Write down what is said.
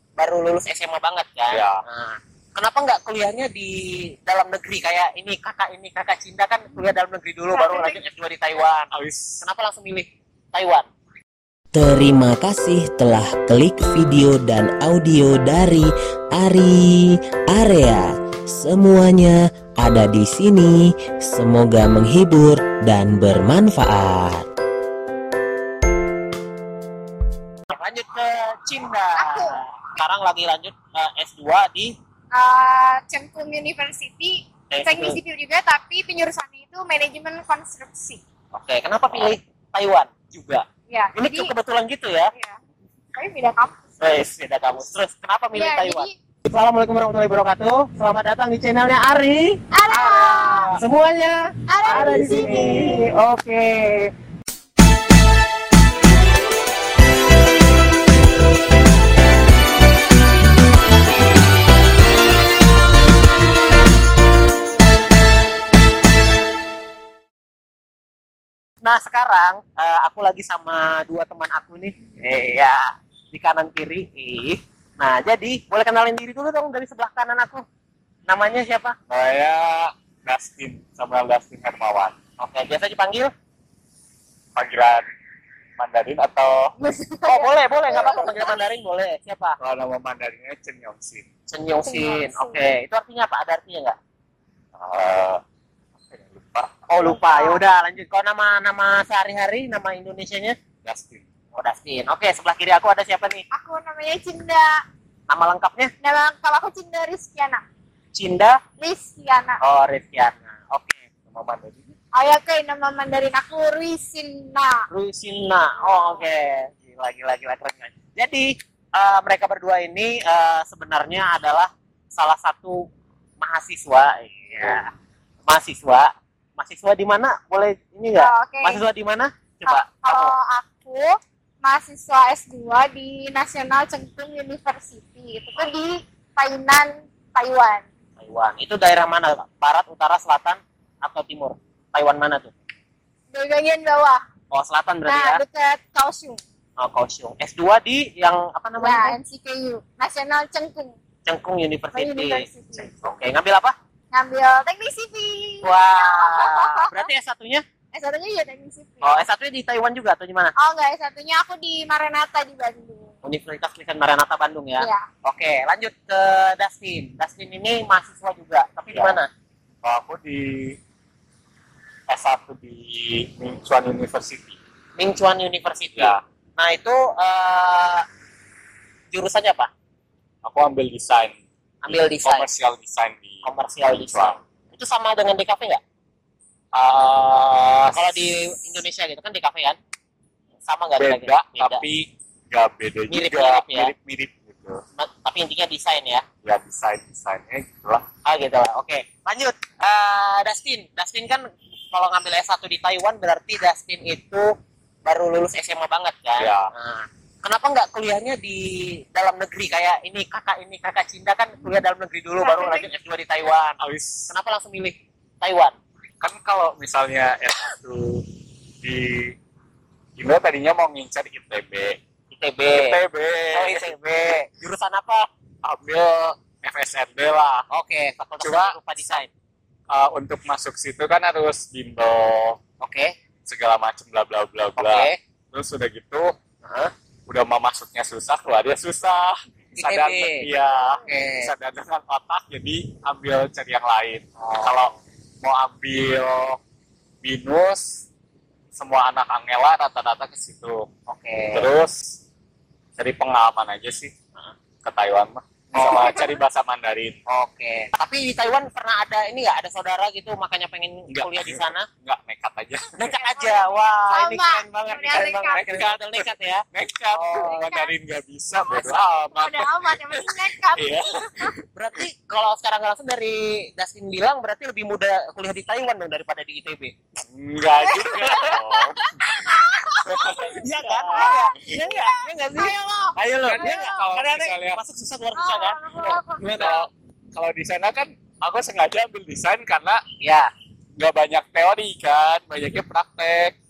baru lulus SMA banget kan. Iya. Nah, kenapa nggak kuliahnya di dalam negeri kayak ini kakak ini kakak Cinta kan kuliah dalam negeri dulu Nah, baru lanjut S2 di Taiwan. Awis. Kenapa langsung milih Taiwan? Terima kasih telah klik video dan audio dari Ari Area. Semuanya ada di sini. Semoga menghibur dan bermanfaat. Lanjut ke Cinta. Aku. Sekarang lagi lanjut eh, S2 di Eh, Cengkung University Eh, teknik sipil juga tapi penjurusannya itu manajemen konstruksi Oke, kenapa pilih Taiwan juga? ya Ini jadi kebetulan gitu ya. ya tapi beda kampus Guys, beda kamu. Terus kenapa milih ya Taiwan? jadi Assalamualaikum warahmatullahi wabarakatuh. Selamat datang di channelnya Ari. ada Semuanya ada, ada di sini. Oke. Nah sekarang eh, aku lagi sama dua teman aku nih. Iya. Di kanan kiri. Ih. Nah jadi boleh kenalin diri dulu dong dari sebelah kanan aku. Namanya siapa? Saya Dustin, Samuel Dustin Hermawan. Oke biasa dipanggil. Panggilan Mandarin atau Oh boleh boleh nggak apa-apa panggil Mandarin boleh. Siapa? kalau nama Mandarinnya Chen Yongxin. Senyum Sin. Senyum Sin. Oke itu artinya apa? Ada artinya nggak? Eh, saya lupa Oh lupa. Ya udah lanjut. Kalau nama nama sehari-hari nama Indonesianya? Dustin. Oh Dustin. Oke sebelah kiri aku ada siapa nih? aku namanya Cinda Nama lengkapnya nama kalau aku Cinda Rizkiana Cinda. Rizkiana Oh Rizkiana. Oke. Nama Mandarin. oh ya oke nama Mandarin aku Rizina Rusina. Oh, oke. Gila, gila, gila. Keren, keren. Jadi, eh, mereka berdua ini eh, sebenarnya adalah salah satu mahasiswa. Iya. Mahasiswa. Mahasiswa di mana? Boleh ini enggak? Oh, oke Mahasiswa di mana? Coba. Ka- kalau aku mahasiswa S2 di National Chengkung University itu tuh di Tainan Taiwan kamu. Taiwan. Itu daerah mana? Pak? Barat, utara, selatan, atau timur? Taiwan mana tuh? di bagian bawah Oh, selatan berarti nah ya. dekat Kaohsiung Oh, Kaohsiung. S2 di yang apa ya namanya? NCKU National Chengkung Cengkung University. University Iya. Oke, ngambil apa? ngambil teknik sipil Wah. Berarti S1-nya? S1 nya ya teknik sipil eh. Oh, S1-nya di Taiwan juga atau di mana? oh enggak S1 nya aku di Maranatha di Bandung Universitas Kristen Maranatha Bandung ya. Iya. Oke, lanjut ke Dustin. Dustin ini mahasiswa juga, tapi di Iya. mana? Kalau aku di S1 di Mingchuan University. Mingchuan University. Ya, Nah, itu eh, jurusannya apa? aku ambil desain. Iya, Ambil desain. Komersial desain di Komersial design. Itu sama dengan DKV nggak? Eh, Kalau di Indonesia gitu kan DKV kan? Sama nggak? beda, kira-kira? tapi nggak beda Mirip-mirip juga ya? mirip-mirip gitu Ma- tapi intinya desain ya. ya desain desainnya gitulah Ah gitu lah. Oke, lanjut. Eh, Dustin, Dustin kan kalau ngambil S1 di Taiwan berarti Dustin itu baru lulus SMA banget kan? Iya. Nah, kenapa nggak kuliahnya di dalam negeri kayak ini kakak ini kakak Cinta kan kuliah dalam negeri dulu baru lanjut S2 di Taiwan. awis Kenapa langsung milih Taiwan? kan kalau misalnya S1 di Indo tadinya mau ngincer ITB ITB. ITB Oh, ITB. Jurusan apa? ambil FSNB lah Oke, Fakultas Coba. Seni Rupa Desain. Eh, untuk masuk situ kan harus bimbel Oke, segala macam bla bla bla oke. bla terus udah gitu Hah? udah mau masuknya susah keluarnya susah ITB. sadar iya Oke. sadar dengan otak jadi ambil cari yang lain Oh. kalau mau ambil binus semua anak angela rata-rata ke situ Oke. terus cari pengalaman aja sih eh, ke Taiwan mah Oh. sama cari bahasa Mandarin Oke. Tapi di Taiwan pernah ada ini nggak ada saudara gitu makanya pengen Nggak. kuliah di sana? nggak nekat aja Nekat aja. Wah, ini Sama. keren banget. Ini keren Modal banget. nekat. Keren banget, nekat ya. nekat Oh. Mandarin nggak bisa bodo amat udah amat yang penting nekat iya Berarti kalau sekarang langsung dari Dustin bilang berarti lebih mudah kuliah di Taiwan dong daripada di ITB. nggak juga dong. Iya kan? Iya nggak? Iya nggak? Iya nggak sih? ayo lo Ayo loh. Kan Iya dia nggak? kalau Karena ada misalnya- Iya, masuk susah keluar Oh, susah kan? aku- aku- kalau kalau di sana kan aku sengaja ambil desain karena Iya. nggak banyak teori kan banyaknya praktek